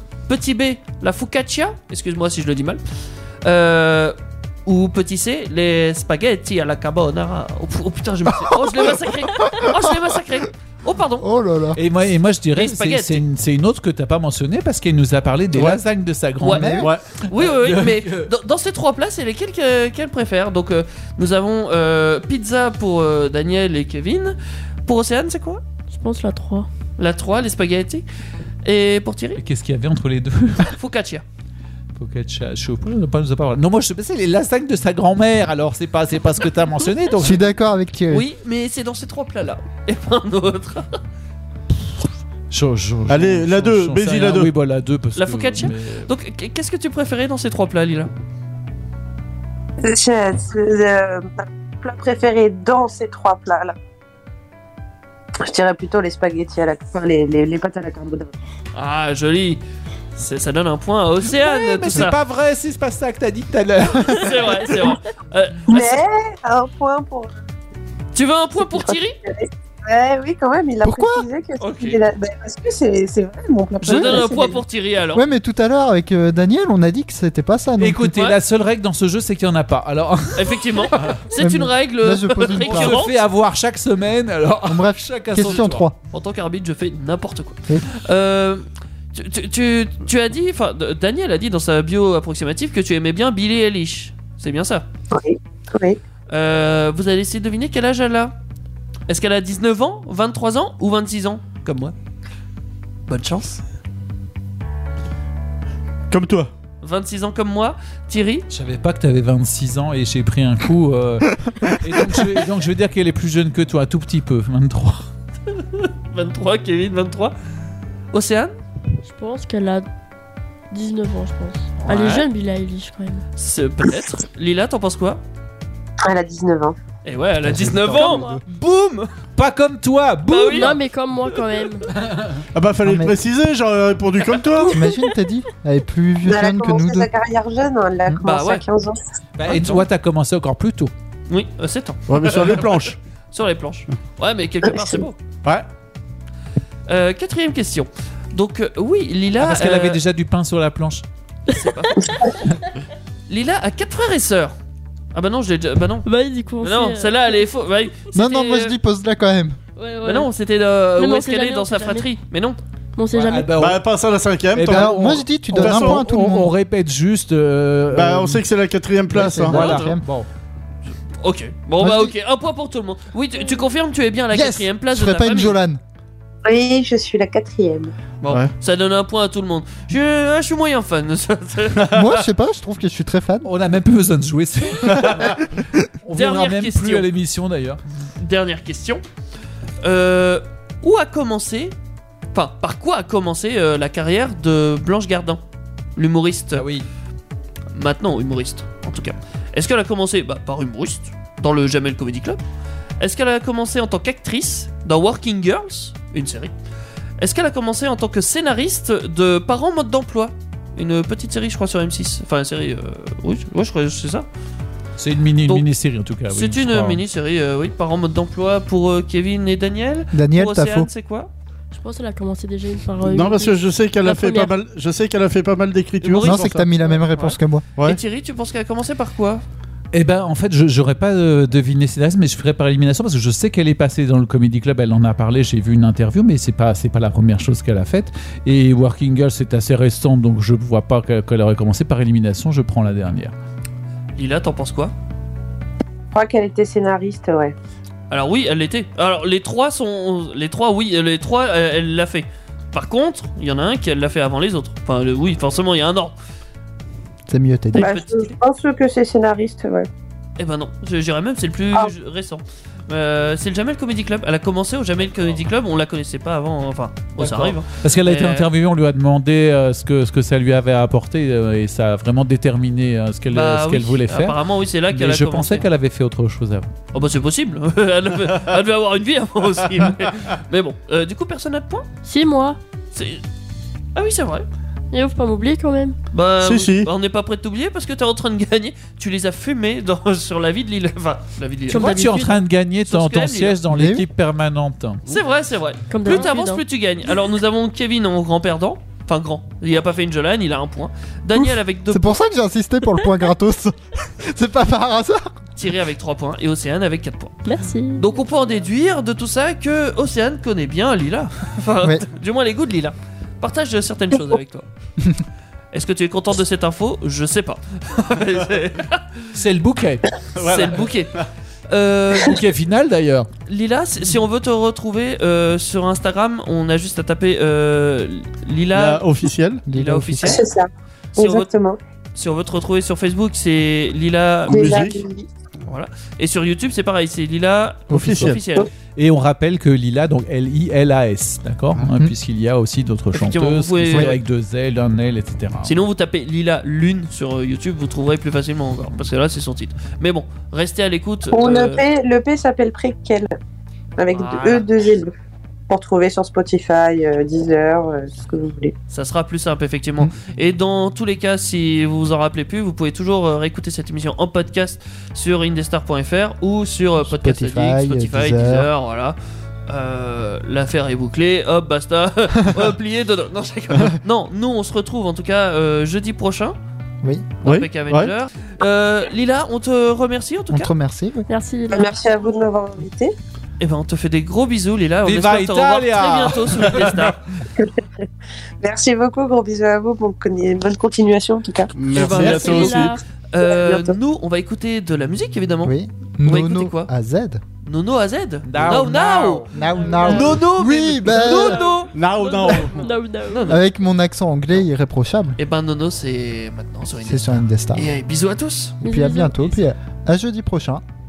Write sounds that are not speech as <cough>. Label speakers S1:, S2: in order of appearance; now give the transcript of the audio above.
S1: Petit B, la focaccia Excuse-moi si je le dis mal. Euh, ou petit C, les spaghettis à la carbonara. Oh, pu- oh, putain, je me suis- Oh, je l'ai massacré Oh, je l'ai massacré Oh, pardon
S2: Oh là là.
S3: Et moi, et moi je dirais,
S1: Les
S3: c'est
S1: spaghettis.
S3: c'est une, c'est une autre que t'as pas mentionnée parce qu'elle nous a parlé des
S1: Ouais.
S3: lasagnes de sa grand-mère.
S1: Ouais. Oui, <laughs> oui, oui,
S3: Euh,
S1: mais dans, dans ces trois plats, c'est lesquels que- qu'elle préfère. Donc, euh, nous avons euh, pizza pour euh, Daniel et Kevin. Pour Océane, c'est quoi
S4: Je pense la 3.
S1: La 3, les spaghettis. Et pour Thierry,
S3: Qu'est-ce qu'il y avait entre les deux <laughs>
S1: focaccia.
S3: Focaccia, je sais pas, on a pas- on a pas- Non, moi je sais, c'est les lasagnes de sa grand-mère, alors c'est pas, c'est pas ce que t'as mentionné.
S2: Je
S3: Donc...
S2: suis d'accord avec
S3: Euh.
S2: Thierry.
S1: Oui, mais c'est dans ces trois plats-là. Et pas un autre.
S3: Je- je- je-
S5: Allez, la
S3: je-
S5: deux,
S3: j'en sais
S5: Bézi,
S3: rien.
S5: la deux.
S3: Oui, bah la 2.
S1: La focaccia Donc, qu- qu'est-ce que tu préférais dans ces trois plats, Lila
S6: C'est le plat préféré euh, dans ces trois plats-là. Je dirais plutôt les spaghettis à la enfin, les, les, les pâtes à la carbonara.
S1: Ah, joli C'est- Ça donne un point à Océane,
S3: Ouais,
S1: tout
S3: mais
S1: ça.
S3: c'est pas vrai, c'est pas ça que t'as dit tout à l'heure.
S1: C'est vrai, c'est vrai. Euh,
S6: Mais un point pour.
S1: tu veux un point pour Thierry
S6: Ouais, oui, quand même, il a
S2: Pourquoi
S6: précisé que c'était la- Ben, parce que c'est c'est vrai, mon plat
S1: Je
S6: préféré.
S1: donne un
S6: c'est
S1: point
S6: les-
S1: pour Thierry alors.
S2: Ouais, mais tout à l'heure, avec euh, Daniel, on a dit que c'était pas ça. non plus.
S3: <laughs> Écoutez,
S1: Ouais.
S3: la seule règle dans ce jeu, c'est qu'il y en a pas. Alors,
S1: Effectivement, c'est
S2: Ouais,
S1: une
S2: mais
S1: règle
S2: là, je pose une
S3: on se
S1: récurrente.
S3: fait avoir chaque semaine. Alors,
S2: Bon, bref,
S3: chacun son
S2: question
S3: tour.
S2: 3.
S1: En tant qu'arbitre, je fais n'importe quoi.
S2: Oui.
S1: Euh, tu, tu- tu- tu as dit, enfin, D- Daniel a dit dans sa bio approximative que tu aimais bien Billy Eilish. C'est bien ça.
S6: Oui, oui.
S1: Euh, vous allez essayer de deviner quel âge elle a. Est-ce qu'elle a 19 ans, 23 ans ou 26 ans Comme moi. Bonne chance.
S5: Comme toi.
S1: 26 ans comme moi. Thierry
S3: Je savais pas que t'avais 26 ans et j'ai pris un coup. euh, et donc je, vais- donc, je veux dire qu'elle est plus jeune que toi, un tout petit peu, 23.
S1: 23, Kevin 23. Océane
S4: Je pense qu'elle a 19 ans, je pense. Elle
S1: Ouais.
S4: est jeune, Billie Eilish, quand même.
S1: C'est- Peut-être. Lila, t'en penses quoi
S6: Elle a 19 ans.
S1: Eh ouais, elle a 19
S3: Comme
S1: ans
S3: moi.
S1: Boum
S3: Pas comme toi, boum
S1: Bah oui
S4: Non, mais comme moi, quand même.
S5: Ah bah fallait
S2: Non, mais-
S5: le préciser, j'aurais répondu comme
S1: <laughs>
S5: toi.
S2: T'imagines, t'as dit Elle est plus
S6: Ben, Elle
S7: Bah,
S6: a
S2: jeune que
S6: commencé
S2: nous deux.
S6: sa carrière jeune, hein, elle a commencé
S1: ouais.
S6: à 15 ans.
S1: Ah,
S3: Bah, Et toi, t'as commencé encore plus tôt.
S1: Oui, euh, 7 ans.
S5: Ouais, mais sur les planches.
S1: Sur les planches. Ouais, mais quelque part, c'est beau.
S3: Ah,
S5: Ouais.
S1: Euh, quatrième question. Donc, euh, oui, Lila.
S3: Ah, parce qu'elle
S1: euh,
S3: avait déjà du pain sur la planche.
S1: c'est pas faux. Lila a quatre frères et sœurs. Ah bah non, je l'ai déjà. Bah non.
S4: <laughs> Bah, du coup, on
S1: non,
S4: sait, euh,
S1: celle-là, elle est faux. Ouais,
S2: Non,
S1: c'était- euh,
S2: non, moi je dis pose-la quand même.
S4: ouais, ouais.
S1: Bah non, c'était euh,
S4: Mais
S1: où
S4: on
S1: est-ce
S4: sait
S1: qu'elle est
S4: jamais,
S1: dans
S4: on
S1: sa
S4: sait
S1: fratrie. Mais non.
S4: On sait
S8: Ah,
S4: jamais.
S3: bah,
S5: Bah passe à la cinquième.
S3: Eh
S5: tant
S3: ben,
S5: pis.
S2: Alors, moi je dis, tu donnes
S5: toute
S2: un
S5: façon,
S2: point à tout le
S3: on, on
S2: monde.
S3: répète juste. euh,
S5: Bah on sait Bah, que c'est la quatrième place.
S2: Ouais,
S5: hein.
S2: c'est
S3: Voilà.
S2: Quatrième.
S3: Bon.
S1: Ok. Bon,
S2: Moi,
S1: bah,
S2: je
S1: ok. Un point pour tout le monde. Oui, tu, tu confirmes, tu es bien à la
S2: Yes
S1: quatrième place
S2: Je
S1: de
S2: ferais
S1: ta
S2: pas une
S1: famille.
S2: Jolane.
S6: Oui, je suis la quatrième.
S1: Bon, ça donne un point à tout le monde. Je, je suis moyen fan.
S2: Moi, je sais pas, je trouve que je suis très fan.
S3: On a même plus besoin de jouer.
S1: <laughs>
S3: On verra
S1: Dernière
S3: même
S1: question.
S3: plus à l'émission d'ailleurs.
S1: Dernière question. Euh, où a commencé, enfin, par quoi a commencé euh, la carrière de Blanche Gardin, l'humoriste
S3: oui.
S1: Maintenant, humoriste, en tout cas. Est-ce qu'elle a commencé bah, par humoriste, dans le Jamel Comedy Club Est-ce qu'elle a commencé en tant qu'actrice dans Working Girls, une série Est-ce qu'elle a commencé en tant que scénariste de Parents Mode d'emploi Une petite série, je crois, sur M6. Enfin, une série, euh, oui, ouais, je crois que c'est ça.
S3: C'est une mini, une mini-série en tout cas. Bah oui,
S1: C'est
S3: je
S1: une
S3: crois. hein.
S1: mini-série, euh, oui, par en mode d'emploi pour euh, Kevin et Daniel.
S2: Daniel,
S1: Pour
S2: t'as
S1: Océane,
S2: faux.
S1: c'est quoi
S4: Je pense qu'elle a commencé déjà une par. euh,
S5: Non,
S4: une-
S5: parce que je sais qu'elle
S4: la
S5: a fait pas
S4: première.
S5: mal. Je sais qu'elle a fait pas mal d'écriture.
S2: Non, c'est que t'as mis la même réponse que moi.
S5: Ouais.
S1: Et Thierry, tu penses qu'elle a commencé par quoi
S3: Eh ben, en fait, je j'aurais pas euh, deviné scénariste, mais je ferais par élimination parce que je sais qu'elle est passée dans le Comedy Club. Elle en a parlé. J'ai vu une interview, mais c'est pas c'est pas la première chose qu'elle a faite. Et Working Girl, c'est assez récent, donc je vois pas que- qu'elle aurait commencé par élimination. Je prends la dernière.
S1: Lila, t'en penses quoi
S6: Je crois qu'elle était scénariste, ouais.
S1: Alors oui, elle l'était. Alors les trois sont, les trois, oui, les trois, euh, elle l'a fait. Par contre, il y en a un qui l'a fait avant les autres. Enfin, le- oui, forcément, il y a un ordre.
S2: C'est mieux, t'es dit.
S6: Bah, je, je pense que c'est scénariste, ouais.
S1: Eh ben non, je- j'irais même, c'est le
S2: Ah.
S1: plus récent. Euh, c'est le Jamel Comedy Club. Elle a commencé au Jamel Comedy Club. On la connaissait pas avant. Enfin, bon, ça
S3: D'accord.
S1: arrive. hein.
S3: Parce qu'elle a été
S1: Mais-
S3: interviewée, on lui a demandé euh, ce, que, ce que ça lui avait apporté euh, et ça a vraiment déterminé euh, ce qu'elle
S1: Bah
S3: ce qu'elle
S1: oui,
S3: voulait faire.
S1: apparemment, oui, c'est là
S3: Mais
S1: qu'elle a
S3: Je
S1: commencé.
S3: pensais qu'elle avait fait autre chose avant.
S1: Oh bah c'est possible, <laughs> elle, devait, elle devait avoir une vie avant aussi. Mais, mais bon, Euh, du coup personne n'a de points
S4: Si, moi.
S1: C'est- Ah oui c'est vrai.
S4: Et faut pas m'oublier quand même.
S1: Bah,
S4: Si,
S1: oui,
S4: si.
S1: bah, on n'est pas prêt de t'oublier parce que t'es en train de gagner. Tu les as fumés dans, <laughs> sur la vie de Lille. Enfin, la vie de Lille.
S3: Tu vois, tu es en train de gagner
S1: Sur
S3: ton,
S1: ce que
S3: ton
S1: elle, il a.
S3: siège dans l'équipe permanente.
S1: C'est vrai, c'est vrai.
S4: Comme
S1: plus
S4: d'habitude,
S1: t'avances,
S4: hein.
S1: plus tu gagnes. Alors nous avons Kevin en grand perdant. Enfin grand. Il a pas fait une Jolane, il a un point. Daniel avec deux
S2: C'est pour ça que j'ai insisté pour le point gratos. <laughs> c'est pas par hasard.
S1: Thierry avec 3 points et Océane avec 4 points.
S4: Merci.
S1: Donc on peut en déduire de tout ça que Océane connaît bien Lila. <laughs> Enfin,
S2: Ouais.
S1: du moins les goûts de Lila. Partage euh, certaines choses avec toi. Est-ce que tu es content de cette info Je sais pas. C'est-
S3: C'est le bouquet. <laughs>
S1: C'est le bouquet. Euh,
S3: bouquet final d'ailleurs.
S1: Lila, si si on veut te retrouver euh, sur Instagram, on a juste à taper euh, Lila.
S5: La officielle.
S1: Lila officielle.
S6: C'est ça.
S1: Si on veut-
S6: Exactement.
S1: Si on veut te retrouver sur Facebook, c'est Lila
S6: Lila
S1: Musique. Voilà. Et sur YouTube, c'est pareil, c'est Lila
S3: Officiel.
S1: officielle.
S3: Et on rappelle que Lila, donc L-I-L-A-S, d'accord Hein, Puisqu'il y a aussi d'autres
S1: Effectivement,
S3: chanteuses
S1: vous
S3: qui
S1: pouvez-
S3: sont avec deux L, un L, etc.
S1: Sinon, vous tapez Lila Lune sur euh, YouTube, vous trouverez plus facilement encore, parce que là, c'est son titre. Mais bon, restez à l'écoute.
S6: On
S1: euh,
S6: le E P, le P s'appelle Préquel. Avec
S1: Voilà.
S6: E, deux L. Pour trouver sur Spotify, euh, Deezer, euh, ce que vous voulez.
S1: Ça sera plus simple, effectivement.
S2: Mm.
S1: Et dans tous les cas, si vous vous en rappelez plus, vous pouvez toujours euh, réécouter cette émission en podcast sur indestar.fr ou sur euh, Podcast
S2: Spotify,
S1: Addict,
S2: euh, Deezer.
S1: Spotify, Deezer, voilà. Euh, L'affaire est bouclée,
S2: <laughs>
S1: hop, basta, Hop, plié dedans. Non, c'est comme- non, nous on se retrouve en tout cas euh, jeudi prochain.
S2: Oui.
S1: dans Peck Avenger. Euh, Lila, on te remercie en tout
S2: On
S1: cas.
S2: te remercie. oui.
S4: Merci.
S6: Bah, Merci à vous de m'avoir invité.
S1: Et ben on te fait des gros bisous, Lila. On
S3: Viva
S1: espère te revoir très
S3: Italia
S1: bientôt sur Indestar.
S6: Merci beaucoup, gros bisous à vous, bonne con- bonne continuation en tout cas.
S5: Merci
S1: Eh ben,
S5: à toi aussi.
S1: Lila.
S6: À
S1: Euh,
S6: bientôt.
S1: nous, on va écouter de la musique évidemment.
S2: Oui.
S1: On va
S2: Nono
S1: écouter quoi
S2: à Z.
S1: Nono à Z
S2: Now,
S1: now
S2: Now, now.
S1: Nono
S2: Oui, ben.
S1: Nono
S5: Now, now.
S4: No, no.
S1: Nono.
S2: Avec mon accent anglais irréprochable.
S1: Et ben Nono c'est maintenant sur
S2: C'est
S1: Indestar.
S2: sur Indestar.
S1: Et euh, bisous à tous
S2: Et puis à bientôt, puis à- à jeudi prochain.